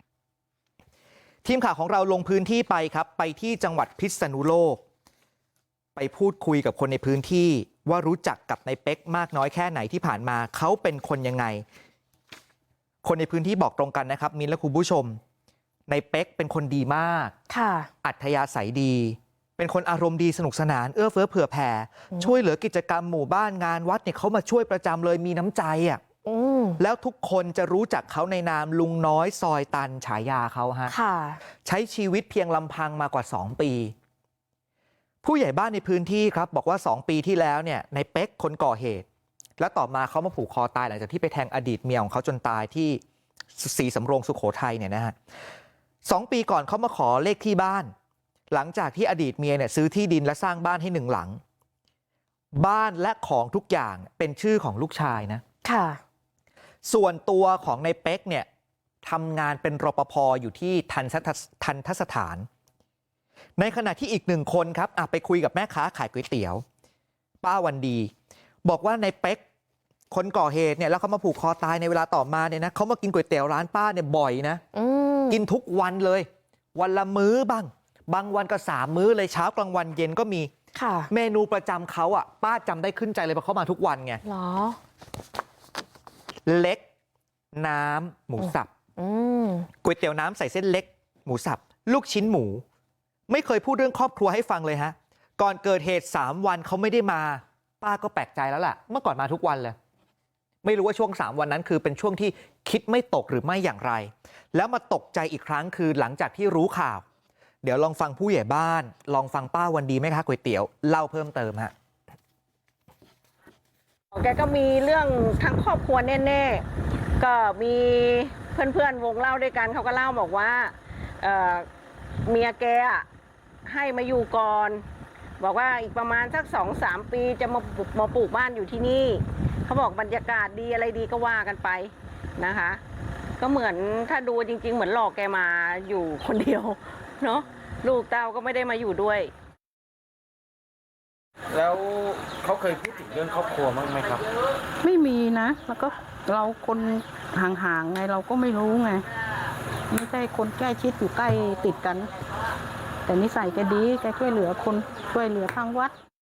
ทีมข่าวของเราลงพื้นที่ไปครับไปที่จังหวัดพิษณุโลก ไปพูดคุยกับคนในพื้นที่ ว่ารู้จักกับนายเป๊กมากน้อยแค่ไหนที่ผ่านมาเขาเป็นคนยังไงคนในพื้นที่บอกตรงกันนะครับมินและคุณผู้ชมในเป๊กเป็นคนดีมากค่ะอัธยาศัยดี เป็นคนอารมณ์ดีสนุกสนานเอื้อเฟื้อเผื่อแผ่ช่วยเหลือกิจกรรมหมู่บ้านงานวัดเนี่ยเขามาช่วยประจำเลยมีน้ำใจอะอืมแล้วทุกคนจะรู้จักเขาในนามลุงน้อยซอยตันฉายาเขาฮะค่ะใช้ชีวิตเพียงลำพังมากว่า 2 ปี ผู้ใหญ่บ้านในพื้นที่ครับบอกว่า2ปีที่แล้วเนี่ยในเป๊กคนก่อเหตุแล้วต่อมาเขามาผูกคอตายหลังจากที่ไปแทงอดีตเมียของเขาจนตายที่สีสำโรงสุขโขทัยเนี่ยนะฮะสองปีก่อนเขามาขอเลขที่บ้านหลังจากที่อดีตเมียเนี่ยซื้อที่ดินและสร้างบ้านให้หนึ่งหลัง บ้านและของทุกอย่างเป็นชื่อของลูกชายนะค่ะ ส่วนตัวของในเป๊กเนี่ยทำงานเป็นรปภอยู่ที่ทันสถทันทสถาน ในขณะที่อีกหนึ่งคนครับอะไปคุยกับแม่ค้าขายก๋วยเตี๋ยวป้าวันดีบอกว่าในเป๊กคนก่อเหตุเนี่ยแล้วเขามาผูกคอตายในเวลาต่อมาเนี่ยนะเขามากินก๋วยเตี๋ยวร้านป้าเนี่ยบ่อยนะอืมกินทุกวันเลย วันละมื้อบ้าง บางวันก็สามมื้อเลยเช้ากลางวันเย็นก็มีค่ะเมนูประจำเขาอะ ป้าจำได้ขึ้นใจเลยเพราะเขามาทุกวันไงเหรอ เล็ก น้ำหมูสับอืมก๋วยเตี๋ยวน้ำใส่เส้นเล็ก หมูสับ ลูกชิ้นหมู ไม่เคยพูดเรื่องครอบครัวให้ฟังเลยฮะก่อนเกิดเหตุ3วันเขาไม่ได้มาป้าก็แปลกใจแล้วล่ะเมื่อก่อนมาทุกวันเลยไม่รู้ว่าช่วง3วันนั้นคือเป็นช่วงที่คิดไม่ตกหรือไม่อย่างไร แล้วมาตกใจอีกครั้งคือหลังจากที่รู้ข่าว เดี๋ยวลองฟังผู้ใหญ่บ้าน ลองฟังป้าวันดีไหมคะก๋วยเตี๋ยวเล่าเพิ่มเติมฮะแกก็มีเรื่องทั้งครอบครัวแน่ๆ ก็มีเพื่อนๆวงเล่าด้วยกันเขาก็เล่าบอกว่าเอ่อเมียแกอะ ให้มาอยู่ก่อน บอกว่าอีกประมาณสักสองสามปีจะมาปลูกมาปลูกบ้านอยู่ที่นี่ เขาบอกบรรยากาศดีอะไรดีก็ว่ากันไปนะคะ ก็เหมือนถ้าดูจริง ๆ เหมือนหลอกแกมาอยู่คนเดียวเนาะลูกเต้าก็ไม่ได้มาอยู่ด้วย แล้วเขาเคยพูดถึงเรื่องครอบครัวบ้างไหมครับ ไม่มีนะ แล้วก็เราคนห่างๆไงเราก็ไม่รู้ไง ไม่ใช่คนใกล้ชิดอยู่ใกล้ติดกัน แต่นิสัยแกดีแกช่วยเหลือคนช่วยเหลือทางวัด